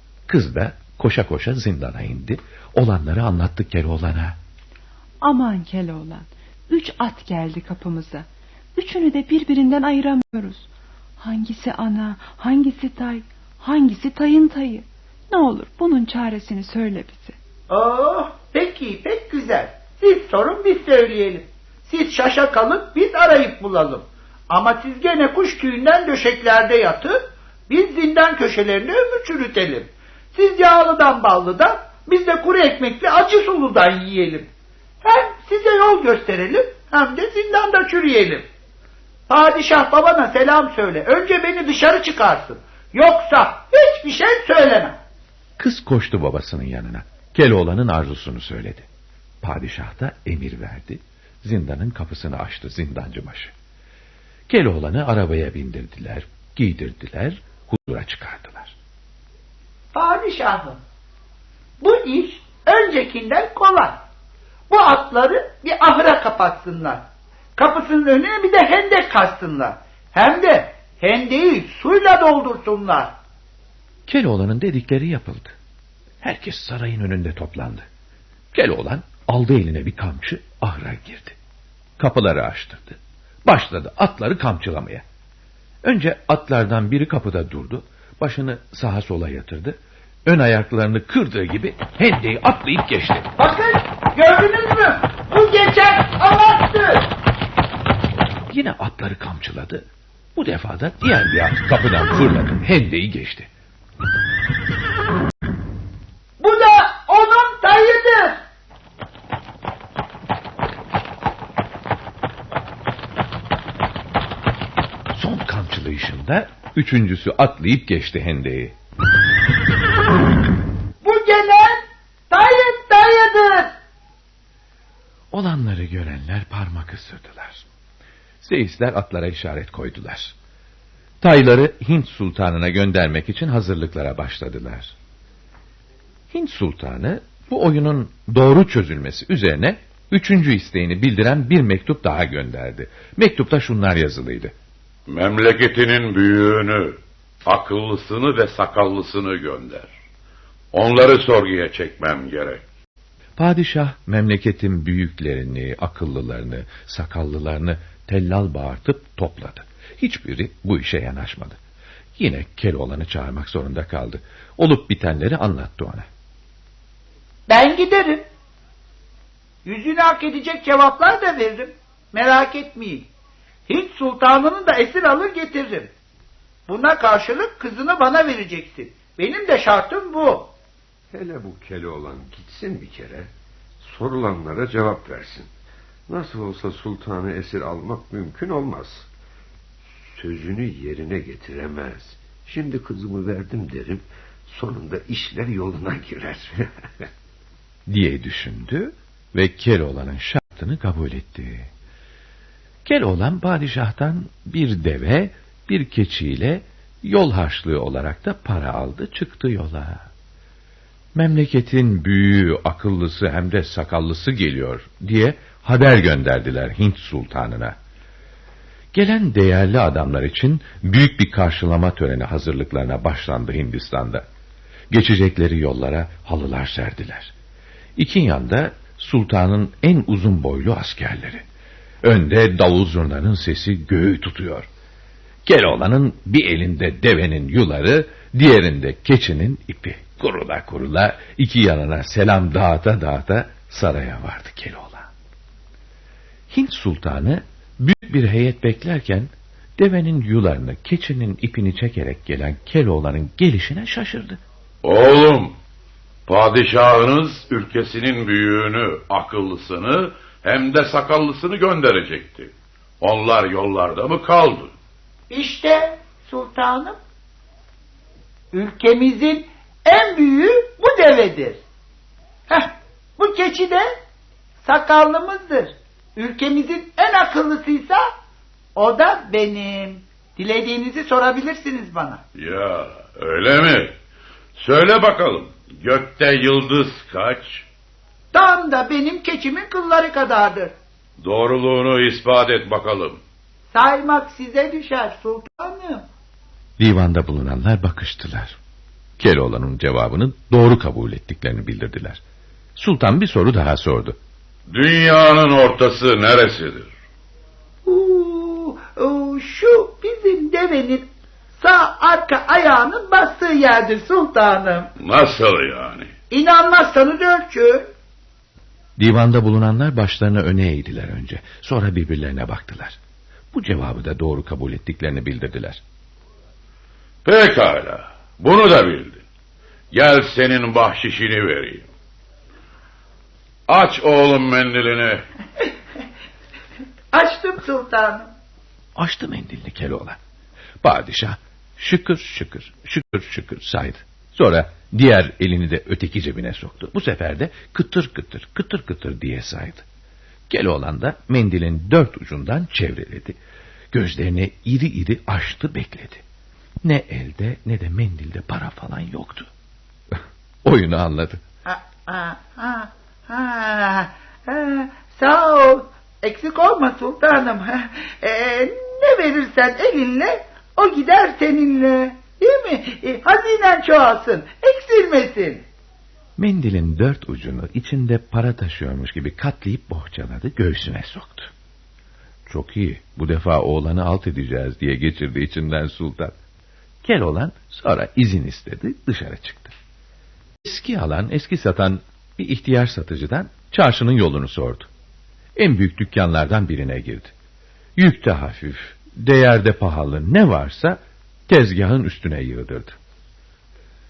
Kız da koşa koşa zindana indi. Olanları anlattı Keloğlan'a. Aman Keloğlan. Üç at geldi kapımıza. Üçünü de birbirinden ayıramıyoruz. Hangisi ana, hangisi tay, hangisi tayın tayı. Ne olur bunun çaresini söyle bize. Oh peki pek güzel. Siz sorun biz söyleyelim. Siz şaşa kalın biz arayıp bulalım. Ama siz gene kuş tüyünden döşeklerde yatın. Biz zindan köşelerinde ömür çürütelim. Siz yağlıdan ballıdan biz de kuru ekmekli acı suludan yiyelim. Hem size yol gösterelim hem de zindanda çürüyelim. Padişah babana selam söyle. Önce beni dışarı çıkarsın. Yoksa hiçbir şey söylemem. Kız koştu babasının yanına. Keloğlan'ın arzusunu söyledi. Padişah da emir verdi. Zindanın kapısını açtı zindancı başı. Keloğlan'ı arabaya bindirdiler, giydirdiler, huzura çıkardılar. Padişahım, bu iş öncekinden kolay. Bu atları bir ahıra kapatsınlar. Kapısının önüne bir de hendek kazsınlar. Hem de hendeyi suyla doldursunlar. Keloğlan'ın dedikleri yapıldı. Herkes sarayın önünde toplandı. Keloğlan aldı eline bir kamçı ahıra girdi. Kapıları açtırdı. Başladı atları kamçılamaya. Önce atlardan biri kapıda durdu. Başını sağa sola yatırdı. Ön ayaklarını kırdığı gibi hendeyi atlayıp geçti. Bakın gördünüz mü? Bu geçen amaçtı. Yine atları kamçıladı. Bu defa da diğer bir at kapıdan fırladı. Hendeyi geçti. Bu da onun dayıdır. Son kamçılayışında üçüncüsü atlayıp geçti hendeyi. Bu gelen dayı dayıdır. Olanları görenler parmak ısırdılar. Seyisler atlara işaret koydular. Tayları Hint sultanına göndermek için hazırlıklara başladılar. Hint sultanı bu oyunun doğru çözülmesi üzerine üçüncü isteğini bildiren bir mektup daha gönderdi. Mektupta şunlar yazılıydı. Memleketinin büyüğünü, akıllısını ve sakallısını gönder. Onları sorguya çekmem gerek. Padişah memleketin büyüklerini, akıllılarını, sakallılarını tellal bağırtıp topladı. Hiçbiri bu işe yanaşmadı. Yine Keloğlan'ı çağırmak zorunda kaldı. Olup bitenleri anlattı ona. Ben giderim. Yüzünü hak edecek cevaplar da veririm. Merak etmeyin. Hint sultanını da esir alır getiririm. Buna karşılık kızını bana vereceksin. Benim de şartım bu. Hele bu Keloğlan gitsin bir kere. Sorulanlara cevap versin. Nasıl olsa sultanı esir almak mümkün olmaz. Sözünü yerine getiremez. Şimdi kızımı verdim derim. Sonunda işler yoluna girer. diye düşündü ve Keloğlan'ın şartını kabul etti. Keloğlan padişahtan bir deve, bir keçiyle yol harçlığı olarak da para aldı çıktı yola. Memleketin büyüğü, akıllısı hem de sakallısı geliyor diye haber gönderdiler Hint sultanına. Gelen değerli adamlar için büyük bir karşılama töreni hazırlıklarına başlandı Hindistan'da. Geçecekleri yollara halılar serdiler. İki yanda sultanın en uzun boylu askerleri. Önde davul zurnanın sesi göğü tutuyor. Keloğlan'ın bir elinde devenin yuları, diğerinde keçinin ipi. Kurula kurula iki yanına selam dağıta dağıta saraya vardı Keloğlan. Hint sultanı büyük bir heyet beklerken devenin yularını, keçinin ipini çekerek gelen Keloğlan'ın gelişine şaşırdı. Oğlum, padişahınız ülkesinin büyüğünü, akıllısını hem de sakallısını gönderecekti. Onlar yollarda mı kaldı? İşte sultanım. Ülkemizin en büyüğü bu devedir. Heh, bu keçi de sakallımızdır. Ülkemizin en akıllısıysa o da benim. Dilediğinizi sorabilirsiniz bana. Ya öyle mi? Söyle bakalım. Gökte yıldız kaç? Tam da benim keçimin kılları kadardır. Doğruluğunu ispat et bakalım. Saymak size düşer sultanım. Divanda bulunanlar bakıştılar. Keloğlan'ın cevabını doğru kabul ettiklerini bildirdiler. Sultan bir soru daha sordu. Dünyanın ortası neresidir? Uu, uu, şu bizim devenin sağ arka ayağının bastığı yerdir sultanım. Nasıl yani? İnanmazsanız ölçün. Divanda bulunanlar başlarını öne eğdiler önce. Sonra birbirlerine baktılar. Bu cevabı da doğru kabul ettiklerini bildirdiler. Pekala. Bunu da bildin. Gel senin bahşişini vereyim. Aç oğlum mendilini. Açtım sultanım. Açtı mendilini Keloğlan. Padişah şıkır şıkır şıkır şıkır saydı. Sonra diğer elini de öteki cebine soktu. Bu sefer de kıtır kıtır kıtır kıtır diye saydı. Keloğlan da mendilin dört ucundan çevreledi. Gözlerini iri iri açtı bekledi. Ne elde ne de mendilde para falan yoktu. Oyunu anladı. Ha, ha, ha, ha, sağ ol. Eksik olma sultanım. E, ne verirsen elinle o gider seninle. Değil mi? E, hazinen çoğalsın. Eksilmesin. Mendilin dört ucunu içinde para taşıyormuş gibi katlayıp bohçaladı, göğsüne soktu. Çok iyi, bu defa oğlanı alt edeceğiz diye geçirdi içinden sultan. Keloğlan sonra izin istedi, dışarı çıktı. Eski alan, eski satan bir ihtiyar satıcıdan çarşının yolunu sordu. En büyük dükkanlardan birine girdi. Yük de hafif, değerde pahalı ne varsa tezgahın üstüne yığdırdı.